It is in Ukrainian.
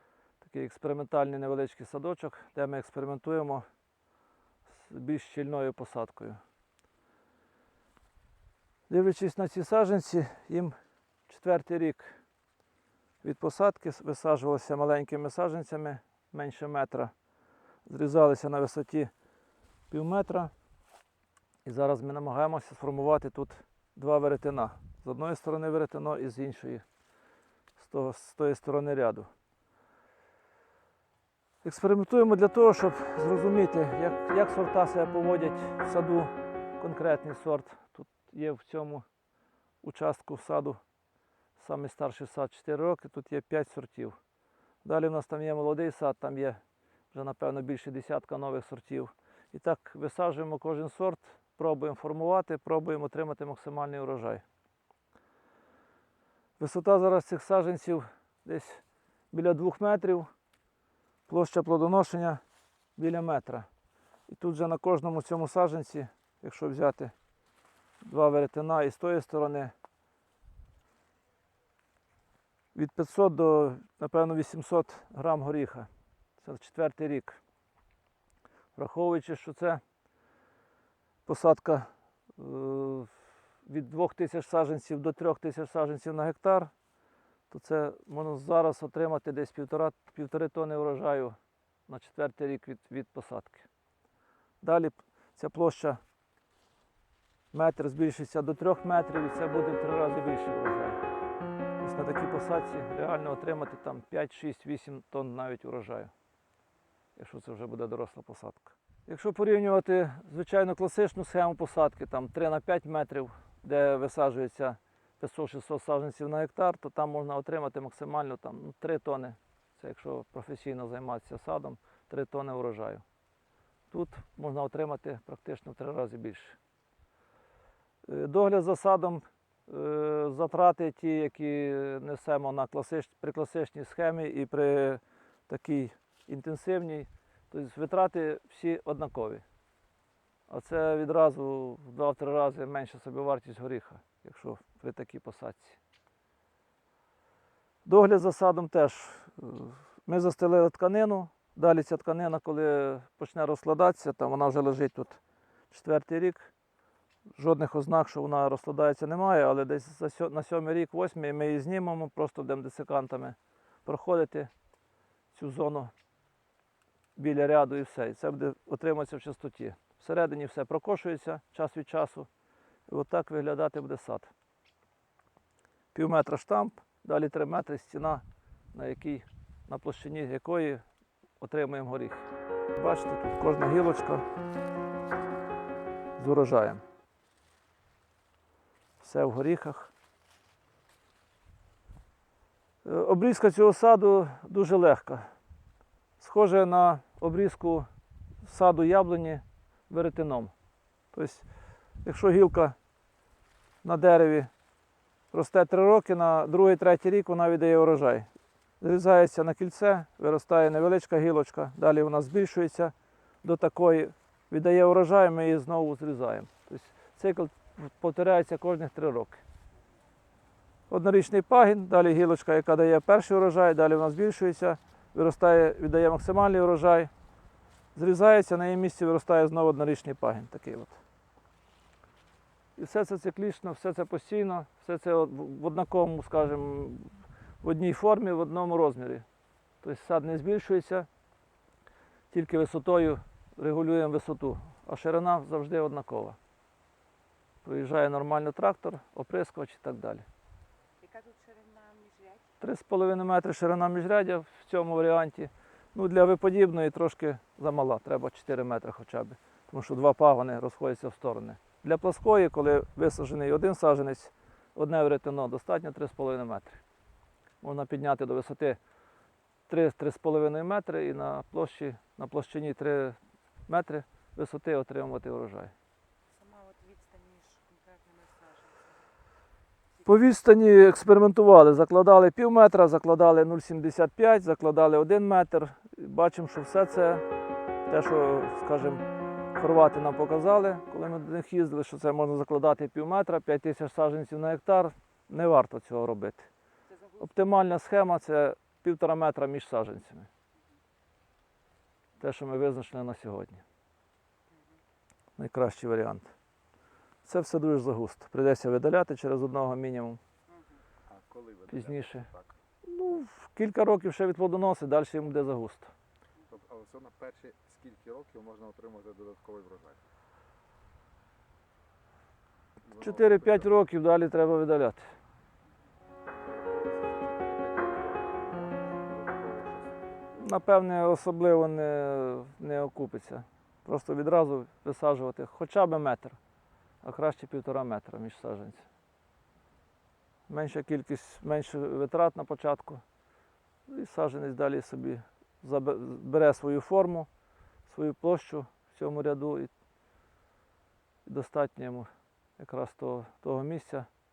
Такий експериментальний невеличкий садочок, де ми експериментуємо з більш щільною посадкою. Дивлячись на ці саджанці, їм четвертий рік від посадки висаджувалися маленькими саджанцями менше метра. Зрізалися на висоті пів метра. І зараз ми намагаємося сформувати тут два веретена. З одної сторони веретено і з іншої, з, того, з тої сторони ряду. Експериментуємо для того, щоб зрозуміти, як, як сорта себе поводять в саду, конкретний сорт. Тут є в цьому участку саду самий старший сад 4 роки, тут є 5 сортів. Далі в нас там є молодий сад, там є вже, напевно, більше десятка нових сортів. І так висаджуємо кожен сорт, пробуємо формувати, пробуємо отримати максимальний урожай. Висота зараз цих саджанців десь біля 2 метрів, площа плодоношення біля метра. І тут же на кожному цьому саджанці, якщо взяти два веретена і з тої сторони, від 500 до, напевно, 800 грам горіха. Це четвертий рік. Враховуючи, що це посадка е, від 2000 саджанців до 3000 саджанців на гектар, то це можна зараз отримати десь півтора, півтори тони урожаю на четвертий рік від, від посадки. Далі ця площа метр збільшиться до 3 метрів і це буде в три рази більший урожай. Тобто на такій посадці реально отримати там 5, 6, 8 тонн навіть урожаю, якщо це вже буде доросла посадка. Якщо порівнювати звичайно класичну схему посадки, там 3 на 5 метрів, де висаджується 500-600 саджанців на гектар, то там можна отримати максимально там, ну, 3 тони. Це якщо професійно займатися садом, 3 тони урожаю. Тут можна отримати практично в 3 рази більше. Е, Догляд за садом е, затрати ті, які несемо на класич, при класичній схемі і при такій інтенсивній, тобто витрати всі однакові. А це відразу в 2-3 рази менша собівартість горіха, якщо при такій посадці. Догляд за садом теж. Ми застелили тканину, далі ця тканина, коли почне розкладатися, там вона вже лежить тут четвертий рік. Жодних ознак, що вона розкладається, немає, але десь на сьомий рік, восьмий ми її знімемо, просто будемо десикантами проходити цю зону біля ряду і все. І це буде отриматися в чистоті. Всередині все прокошується час від часу. І отак виглядати буде сад. Пів метра штамп, далі три метри стіна, на якій, на площині якої отримуємо горіх. Бачите, тут кожна гілочка з урожаєм. Все в горіхах. Е, Обрізка цього саду дуже легка. Схоже на обрізку саду яблуні веретеном. Тобто, якщо гілка на дереві росте 3 роки, на другий, третій рік вона віддає урожай. Зрізається на кільце, виростає невеличка гілочка, далі вона збільшується до такої, віддає урожай, ми її знову зрізаємо. Тобто цикл повторяється кожних 3 роки. Однорічний пагін, далі гілочка, яка дає перший урожай, далі вона збільшується, виростає, віддає максимальний урожай, зрізається, на її місці виростає знову однорічний пагін. Такий от. І все це циклічно, все це постійно, все це в однаковому, скажімо, в одній формі, в одному розмірі. Тобто сад не збільшується, тільки висотою регулюємо висоту, а ширина завжди однакова. Проїжджає нормально трактор, оприскувач і так далі. Яка тут ширина міжрядь? 3,5 метри ширина міжрядя в цьому варіанті. Ну, для виподібної трошки замала, треба 4 метри хоча б, тому що два пагони розходяться в сторони. Для плоскої, коли висаджений один саджанець, одне веретено, достатньо 3,5 метри. Можна підняти до висоти 3-3,5 метри і на площі, на площині 3 метри висоти отримувати урожай. Сама от відстань між конкретними саджанцями. По відстані експериментували, закладали пів метра, закладали 0,75, закладали 1 метр. Бачимо, що все це, те, що, скажімо, хорвати нам показали, коли ми до них їздили, що це можна закладати пів метра, 5 тисяч саджанців на гектар. не варто цього робити. Оптимальна схема це півтора метра між саджанцями. Те, що ми визначили на сьогодні. Найкращий варіант. Це все дуже загусто. Прийдеться видаляти через одного мінімум. А коли ви даєте Пізніше. Так. Ну, кілька років ще від плодоносить, далі йому буде загусто. Тобто, але все на перші скільки років можна отримати додатковий врожай? 4-5 років далі треба видаляти. Напевне, особливо не, не окупиться. Просто відразу висаджувати хоча б метр, а краще півтора метра між саджанцями. Менша кількість, менше витрат на початку. І саджанець далі собі бере свою форму, свою площу в цьому ряду і, достатньо йому якраз того, того місця,